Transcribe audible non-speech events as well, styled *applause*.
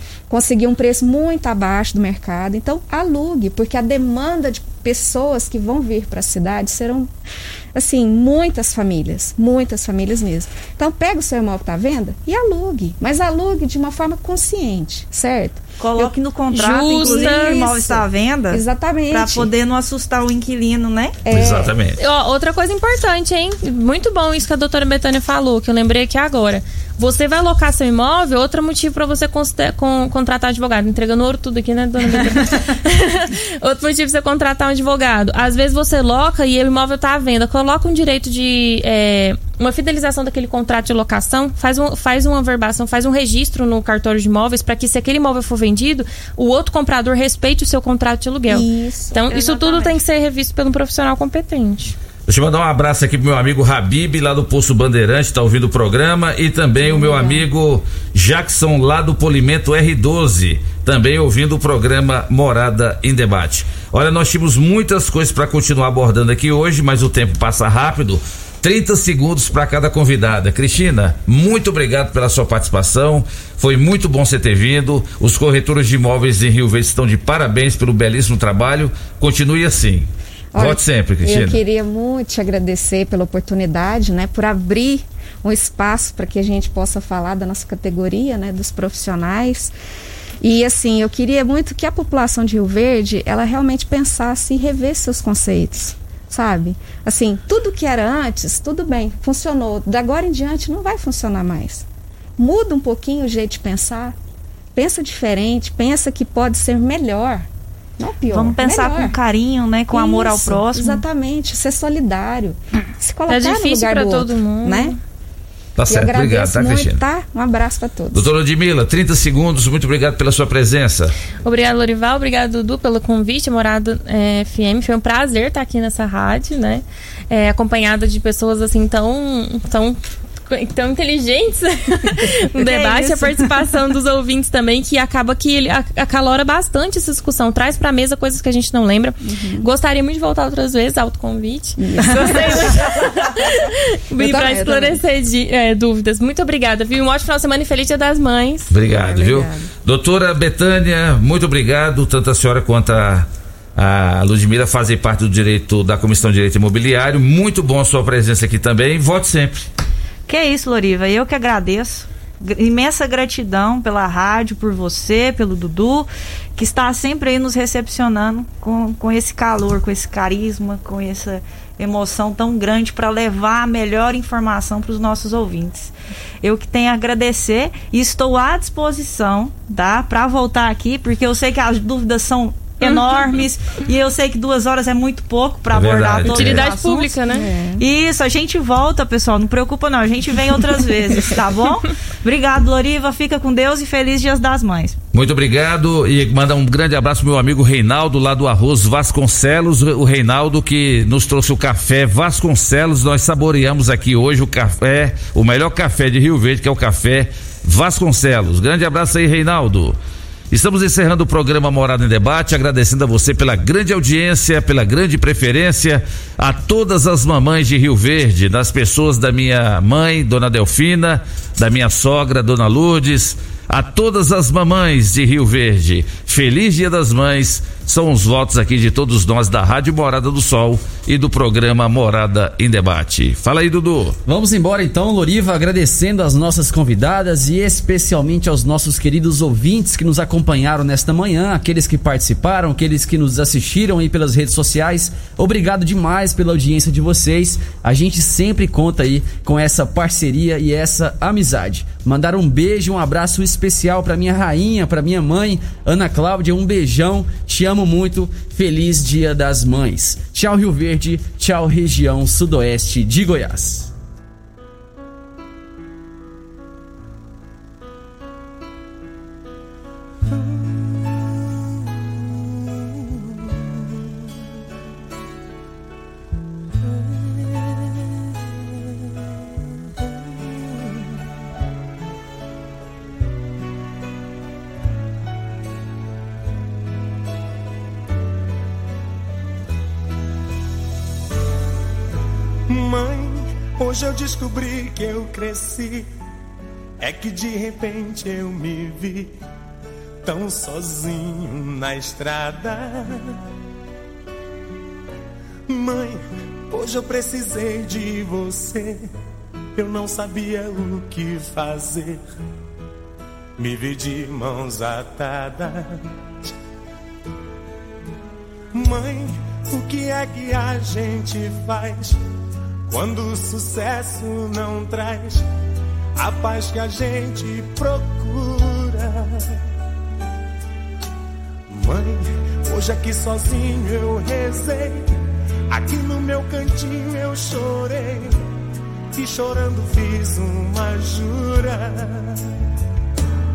conseguir um preço muito abaixo do mercado. Então, alugue, porque a demanda de pessoas que vão vir para a cidade serão, assim, muitas famílias, muitas famílias mesmo. Então, pega o seu imóvel à venda e alugue, mas alugue de uma forma consciente, certo? Coloque no contrato, Justa, inclusive, que o imóvel está à venda. Exatamente. Para poder não assustar o inquilino, né? É. Exatamente. Ó, outra coisa importante, hein? Muito bom isso que a doutora Betânia falou, que eu lembrei aqui agora. Você vai alocar seu imóvel, outro motivo para você con- contratar advogado. Entregando ouro tudo aqui, né, dona Betânia? *laughs* outro motivo pra você contratar um advogado. Às vezes você loca e o imóvel tá à venda. Coloca um direito de. é, uma fidelização daquele contrato de locação, faz, um, faz uma verbação, faz um registro no cartório de imóveis para que, se aquele imóvel for vendido, o outro comprador respeite o seu contrato de aluguel. Isso. Então, isso tudo tem que ser revisto por um profissional competente. Deixa eu mandar um abraço aqui pro meu amigo Habib, lá do Poço Bandeirante, tá ouvindo o programa, e também o meu amigo Jackson, lá do Polimento R12, também ouvindo o programa Morada em Debate. Olha, nós tínhamos muitas coisas para continuar abordando aqui hoje, mas o tempo passa rápido. 30 segundos para cada convidada. Cristina, muito obrigado pela sua participação. Foi muito bom você ter vindo. Os corretores de imóveis em Rio Verde estão de parabéns pelo belíssimo trabalho. Continue assim. Olha, Volte sempre, Cristina. Eu queria muito te agradecer pela oportunidade, né, por abrir um espaço para que a gente possa falar da nossa categoria, né, dos profissionais. E assim, eu queria muito que a população de Rio Verde, ela realmente pensasse e revesse seus conceitos, sabe? Assim, tudo que era antes, tudo bem, funcionou. Da agora em diante não vai funcionar mais. Muda um pouquinho o jeito de pensar. Pensa diferente, pensa que pode ser melhor. Não pior. Vamos pensar melhor. com carinho, né? Com amor ao Isso, próximo. Exatamente, ser solidário. *clears throat* Se colocar Tá difícil no lugar pra do todo outro, mundo. né? Tá certo, obrigado, tá, muito, Cristina? tá? Um abraço para todos. Doutora Ludmila, 30 segundos, muito obrigado pela sua presença. Obrigada, Lorival. Obrigado, Dudu, pelo convite. Morado é, FM. Foi um prazer estar aqui nessa rádio, né? É, acompanhada de pessoas assim tão. tão tão inteligentes no *laughs* Que debate, isso? a participação dos ouvintes também, que acaba que ele a- acalora bastante essa discussão, traz pra mesa coisas que a gente não lembra. Uhum. Gostaria muito de voltar outras vezes, autoconvite. Gostei muito. *laughs* *laughs* Pra esclarecer de- é, dúvidas. Muito obrigada, viu? Um ótimo final de semana e feliz Dia das Mães. Obrigado, viu? Doutora Betânia, muito obrigado, tanto a senhora quanto a, a Ludmila fazem parte do direito da Comissão de Direito Imobiliário. Muito bom a sua presença aqui também. Volte sempre. Que é isso, Loriva. Eu que agradeço. Gr- Imensa gratidão pela rádio, por você, pelo Dudu, que está sempre aí nos recepcionando com, com esse calor, com esse carisma, com essa emoção tão grande para levar a melhor informação para os nossos ouvintes. Eu que tenho a agradecer e estou à disposição, tá? Para voltar aqui, porque eu sei que as dúvidas são enormes. E eu sei que duas horas é muito pouco para É abordar verdade, todos é. os Utilidade pública, né? Isso, a gente volta, pessoal. Não preocupa, não. A gente vem outras *laughs* vezes, tá bom? Obrigado, Loriva. Fica com Deus e feliz Dias das Mães. Muito obrigado e manda um grande abraço pro meu amigo Reinaldo lá do Arroz Vasconcelos, o Reinaldo que nos trouxe o café Vasconcelos, nós saboreamos aqui hoje o café, o melhor café de Rio Verde, que é o café Vasconcelos. Grande abraço aí, Reinaldo. Estamos encerrando o programa Morada em Debate, agradecendo a você pela grande audiência, pela grande preferência, a todas as mamães de Rio Verde, das pessoas da minha mãe, Dona Delfina, da minha sogra, Dona Lourdes, a todas as mamães de Rio Verde. Feliz Dia das Mães. São os votos aqui de todos nós da Rádio Morada do Sol e do programa Morada em Debate. Fala aí, Dudu. Vamos embora então, Loriva, agradecendo as nossas convidadas e especialmente aos nossos queridos ouvintes que nos acompanharam nesta manhã, aqueles que participaram, aqueles que nos assistiram aí pelas redes sociais. Obrigado demais pela audiência de vocês. A gente sempre conta aí com essa parceria e essa amizade. Mandar um beijo, um abraço especial para minha rainha, para minha mãe, Ana Cláudia, um beijão. Te amo muito. Feliz Dia das Mães. Tchau Rio Verde, tchau região sudoeste de Goiás. Hoje eu descobri que eu cresci. É que de repente eu me vi tão sozinho na estrada. Mãe, hoje eu precisei de você. Eu não sabia o que fazer. Me vi de mãos atadas. Mãe, o que é que a gente faz quando o sucesso não traz a paz que a gente procura? Mãe, hoje aqui sozinho eu rezei, aqui no meu cantinho eu chorei e chorando fiz uma jura.